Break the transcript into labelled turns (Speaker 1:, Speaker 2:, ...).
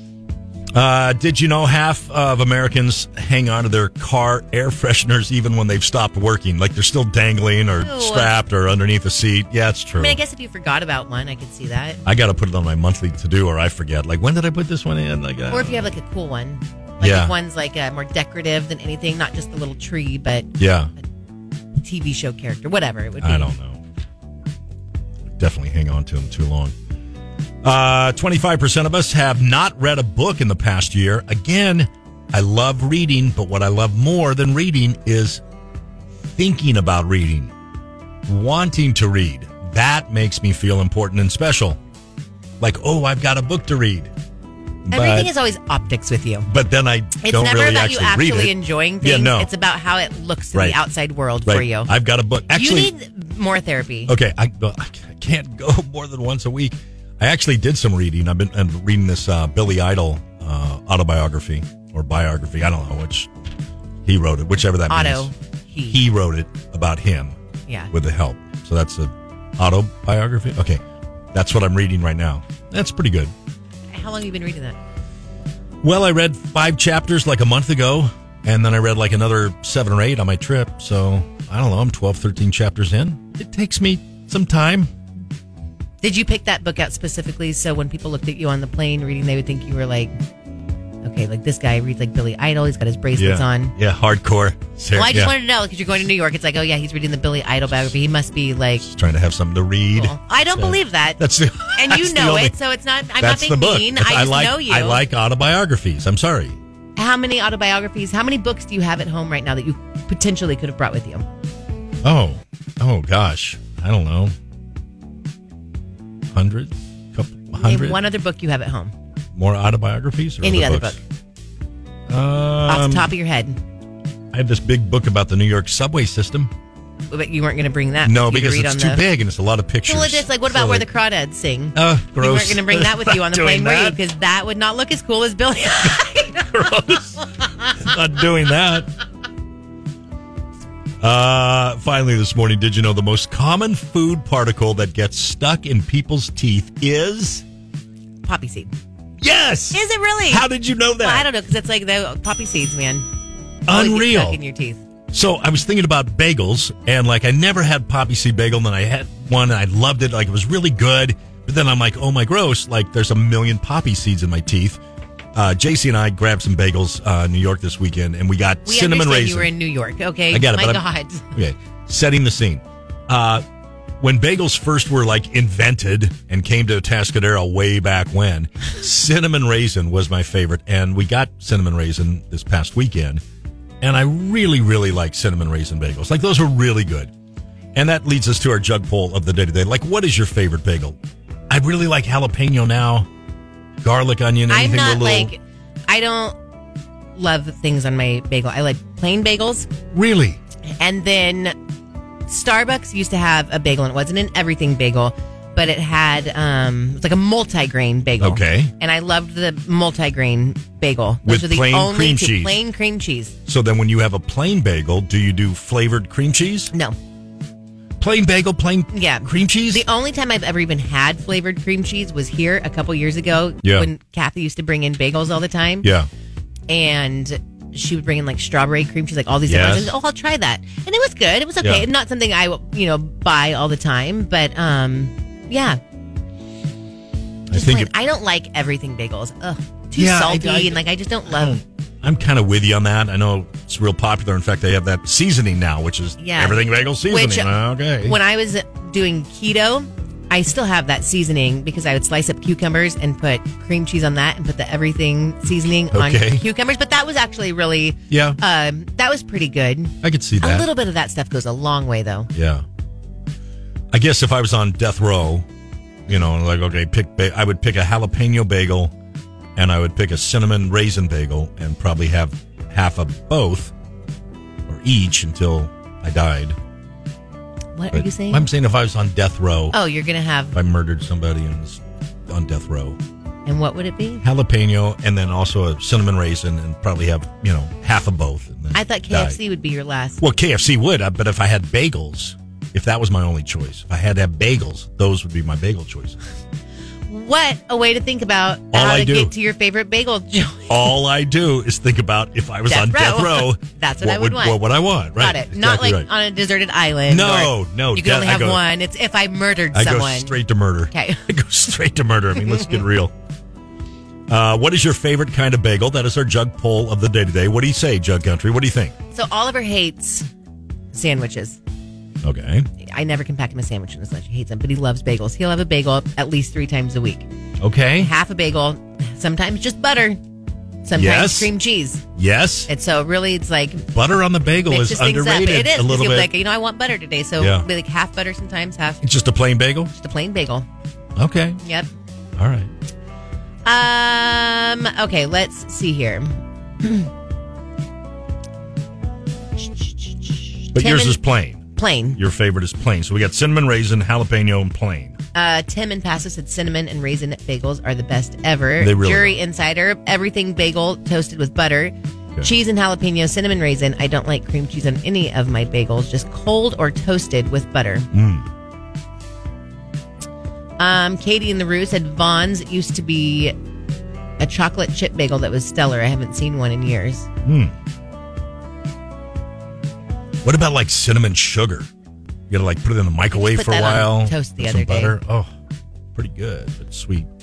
Speaker 1: Uh, did you know half of Americans hang on to their car air fresheners even when they've stopped working? Like they're still dangling or
Speaker 2: Ew.
Speaker 1: strapped or underneath a seat. Yeah, it's true.
Speaker 2: I mean, I guess if you forgot about one, I could see that.
Speaker 1: got to put it on my monthly to do or I forget. Like when did I put this one in? Like uh, I
Speaker 2: Or if
Speaker 1: don't
Speaker 2: you have like a cool one, like
Speaker 1: Yeah.
Speaker 2: if one's like uh, more decorative than anything, not just the little tree, but
Speaker 1: know. yeah,
Speaker 2: TV show character, whatever it would be.
Speaker 1: I don't know. Definitely hang on to them too long. Uh, 25% of us have not read a book in the past year. Again, I love reading, but what I love more than reading is thinking about reading, wanting to read. That makes me feel important and special. Like, oh, I've got a book to read.
Speaker 2: Everything
Speaker 1: But,
Speaker 2: is always optics with you.
Speaker 1: but then I
Speaker 2: It's
Speaker 1: don't
Speaker 2: never
Speaker 1: really
Speaker 2: about
Speaker 1: actually
Speaker 2: you
Speaker 1: read
Speaker 2: actually
Speaker 1: it.
Speaker 2: enjoying
Speaker 1: Yeah,
Speaker 2: things.
Speaker 1: no.
Speaker 2: It's about how it looks to
Speaker 1: Right.
Speaker 2: the outside world
Speaker 1: Right.
Speaker 2: for you.
Speaker 1: I've got a book. Actually,
Speaker 2: you need more therapy.
Speaker 1: Okay, I, well, I can't go more than once a week. I actually did some reading. I've been I'm reading this uh, Billy Idol uh, autobiography or biography. I don't know which he wrote it, whichever that
Speaker 2: Auto.
Speaker 1: means.
Speaker 2: He.
Speaker 1: Oh, He wrote it about him
Speaker 2: E. Yeah.
Speaker 1: with the help. So that's a autobiography. Okay, that's what I'm reading right now. That's pretty good.
Speaker 2: How long have you been reading that?
Speaker 1: Well, I read five chapters like a month ago, and then I read like another seven or eight on my trip. So I don't know. I'm 12, 13 chapters in. It takes me some time.
Speaker 2: Did you pick that book out specifically so when people looked at you on the plane reading, they would think you were like, okay, like this guy reads like Billy Idol. He's got his bracelets on.
Speaker 1: Yeah, hardcore. Ser-
Speaker 2: Well, I just
Speaker 1: yeah.
Speaker 2: wanted to know because you're going to New York. It's like, oh yeah, he's reading the Billy Idol biography. He must be like,
Speaker 1: Just trying to have something to read.
Speaker 2: cool. I don't
Speaker 1: So-
Speaker 2: believe that.
Speaker 1: That's the,
Speaker 2: and
Speaker 1: that's
Speaker 2: you
Speaker 1: the
Speaker 2: know
Speaker 1: only-
Speaker 2: it, so it's not. I'm
Speaker 1: that's
Speaker 2: not
Speaker 1: the
Speaker 2: being
Speaker 1: book.
Speaker 2: mean. I
Speaker 1: That's-
Speaker 2: just
Speaker 1: like,
Speaker 2: know you.
Speaker 1: I like autobiographies. I'm sorry.
Speaker 2: How many autobiographies? How many books do you have at home right now that you potentially could have brought with you?
Speaker 1: Oh, oh gosh, I don't know. Hundred, couple
Speaker 2: Name
Speaker 1: hundred.
Speaker 2: one other book you have at home.
Speaker 1: more autobiographies or
Speaker 2: Any other
Speaker 1: books? Um,
Speaker 2: Off the top of your head,
Speaker 1: I have this big book about the New York subway system.
Speaker 2: but you weren't going to bring that.
Speaker 1: No,
Speaker 2: with Uh, you to
Speaker 1: because
Speaker 2: read
Speaker 1: it's
Speaker 2: on
Speaker 1: too
Speaker 2: the-
Speaker 1: big and it's a lot of pictures.
Speaker 2: Well, it is. Like, what about
Speaker 1: So,
Speaker 2: where the
Speaker 1: like,
Speaker 2: crawdads sing?
Speaker 1: Uh,
Speaker 2: You
Speaker 1: gross.
Speaker 2: weren't going to bring that with you on the
Speaker 1: Doing
Speaker 2: plane, were you?
Speaker 1: that.
Speaker 2: Because that would not look as cool as Billy.
Speaker 1: Not doing that. Uh, finally, this morning, did you know the most common food particle that gets stuck in people's teeth is
Speaker 2: poppy seed.
Speaker 1: yes?
Speaker 2: Is it really?
Speaker 1: How did you know that?
Speaker 2: Well, I don't know because it's like the poppy seeds, man. Always get
Speaker 1: Unreal.
Speaker 2: stuck in your teeth.
Speaker 1: So I was thinking about bagels, and like I never had poppy seed bagel, and then I had one, and I loved it. Like it was really good. But then I'm like, oh my gross! Like there's a million poppy seeds in my teeth. Uh, JC and I grabbed some bagels uh, in New York this weekend, and we got
Speaker 2: We
Speaker 1: cinnamon
Speaker 2: understand
Speaker 1: raisin.
Speaker 2: you were in New York. Okay,
Speaker 1: I got it.
Speaker 2: My
Speaker 1: but
Speaker 2: God,
Speaker 1: I'm- okay, setting the scene. Uh, when bagels first were like invented and came to Tascadero way back when, cinnamon raisin was my favorite, and we got cinnamon raisin this past weekend. And I really, really like cinnamon raisin bagels. Like those were really good. And that leads us to our jug poll of the day today. Like, what is your favorite bagel? I really like jalapeno now, garlic, onion,
Speaker 2: I'm
Speaker 1: anything
Speaker 2: not
Speaker 1: with a little.
Speaker 2: like I don't love things on my bagel. I like plain bagels,
Speaker 1: really?
Speaker 2: and then Starbucks used to have a bagel, and it wasn't an everything bagel, but it had um, it was like a multigrain bagel.
Speaker 1: Okay.
Speaker 2: and I loved the multigrain bagel.
Speaker 1: With
Speaker 2: Those were the
Speaker 1: plain
Speaker 2: only
Speaker 1: cream
Speaker 2: two-
Speaker 1: cheese.
Speaker 2: Plain cream cheese.
Speaker 1: So then, when you have a plain bagel, do you do flavored cream cheese?
Speaker 2: No,
Speaker 1: Plain bagel, plain
Speaker 2: Yeah.
Speaker 1: cream cheese.
Speaker 2: The only time I've ever even had flavored cream cheese was here a couple years ago
Speaker 1: Yeah.
Speaker 2: when Kathy used to bring in bagels all the time.
Speaker 1: yeah,
Speaker 2: And she would bring in like strawberry cream cheese, like all these
Speaker 1: Yes.
Speaker 2: different things. Oh, I'll try that. And it was good. It was okay.
Speaker 1: Yeah.
Speaker 2: Not something I, you know, buy all the time, but um, yeah.
Speaker 1: I
Speaker 2: Just
Speaker 1: think
Speaker 2: plain-
Speaker 1: it,
Speaker 2: I don't like everything bagels. Ugh, too
Speaker 1: Yeah, I- Mm.
Speaker 2: salty.
Speaker 1: I-
Speaker 2: and like, I just don't love.
Speaker 1: I'm kind of with you on that. I know it's real popular. In fact, they have that seasoning now, which is
Speaker 2: Yeah.
Speaker 1: everything bagel seasoning.
Speaker 2: Which, uh,
Speaker 1: okay,
Speaker 2: When I was doing keto, I still have that seasoning because I would slice up cucumbers and put cream cheese on that and put the everything seasoning
Speaker 1: Okay.
Speaker 2: on cucumbers. But that was actually really,
Speaker 1: Yeah.
Speaker 2: um, that was pretty good.
Speaker 1: I could see
Speaker 2: A
Speaker 1: that.
Speaker 2: little bit of that stuff goes a long way, though.
Speaker 1: yeah, I guess if I was on death row, you know, like okay, pick ba- I would pick a jalapeno bagel, and I would pick a cinnamon raisin bagel, and probably have half of both or each until I died.
Speaker 2: What are
Speaker 1: But
Speaker 2: you saying?
Speaker 1: I'm saying if I was on death row,
Speaker 2: oh, you're gonna
Speaker 1: if
Speaker 2: have,
Speaker 1: I murdered somebody and was on death row.
Speaker 2: and what would it be?
Speaker 1: jalapeno and then also a cinnamon raisin and probably have you know half of both and then
Speaker 2: I thought
Speaker 1: die.
Speaker 2: KFC would be your last.
Speaker 1: well kfc would uh, but if i had bagels if that was my only choice if i had to have bagels those would be my bagel choices
Speaker 2: What a way to think about
Speaker 1: All
Speaker 2: how
Speaker 1: I
Speaker 2: to
Speaker 1: do-
Speaker 2: get to your favorite bagel joint.
Speaker 1: all i do is think about if i was
Speaker 2: Death
Speaker 1: on death
Speaker 2: row.
Speaker 1: row
Speaker 2: That's what I would want.
Speaker 1: what would i want right
Speaker 2: Got it. Not
Speaker 1: Exactly
Speaker 2: like
Speaker 1: right.
Speaker 2: on a deserted island.
Speaker 1: No,
Speaker 2: or-
Speaker 1: no,
Speaker 2: You can
Speaker 1: that-
Speaker 2: only
Speaker 1: I
Speaker 2: have
Speaker 1: go-
Speaker 2: one. It's if I murdered
Speaker 1: i
Speaker 2: someone.
Speaker 1: go straight to murder
Speaker 2: Okay.
Speaker 1: i go straight to murder i mean let's get real uh, what is your favorite kind of bagel? That is our jug poll of the day today. What do you say, Jug Country? What do you think?
Speaker 2: So Oliver hates sandwiches.
Speaker 1: Okay.
Speaker 2: I never can pack him a sandwich unless he hates them, but he loves bagels. He'll have a bagel at least three times a week.
Speaker 1: Okay.
Speaker 2: Half a bagel, sometimes just butter, sometimes
Speaker 1: Yes.
Speaker 2: cream cheese.
Speaker 1: Yes.
Speaker 2: And so really it's like
Speaker 1: Butter on the bagel
Speaker 2: mixes
Speaker 1: is
Speaker 2: things
Speaker 1: underrated
Speaker 2: up. It is.
Speaker 1: a
Speaker 2: 'cause
Speaker 1: little
Speaker 2: he'll
Speaker 1: bit.
Speaker 2: be like, you know, I want butter today. So
Speaker 1: Yeah.
Speaker 2: it'll be like half butter sometimes, half
Speaker 1: It's just a plain bagel.
Speaker 2: just a plain bagel.
Speaker 1: Okay.
Speaker 2: Yep.
Speaker 1: All right.
Speaker 2: Um. Okay. Let's see here.
Speaker 1: But
Speaker 2: Tim
Speaker 1: yours
Speaker 2: and-
Speaker 1: is plain.
Speaker 2: Plain.
Speaker 1: Your favorite is plain. So we got cinnamon raisin, jalapeno, and plain.
Speaker 2: Uh, Tim and Pasta said cinnamon and raisin bagels are the best ever.
Speaker 1: They really
Speaker 2: Jury Insider, everything bagel toasted with butter, cheese and jalapeno, cinnamon raisin. I don't like cream cheese on any of
Speaker 1: Mm.
Speaker 2: my bagels, just cold or toasted with butter. Um, Katie in the Roo said Vaughn's used to be a chocolate chip bagel that was stellar. I haven't seen one in years.
Speaker 1: Hmm. What about like cinnamon sugar? You gotta like put it in the microwave
Speaker 2: Put
Speaker 1: for a
Speaker 2: that on
Speaker 1: while.
Speaker 2: toast the
Speaker 1: put
Speaker 2: other
Speaker 1: some
Speaker 2: day.
Speaker 1: butter. Oh, pretty good, but sweet.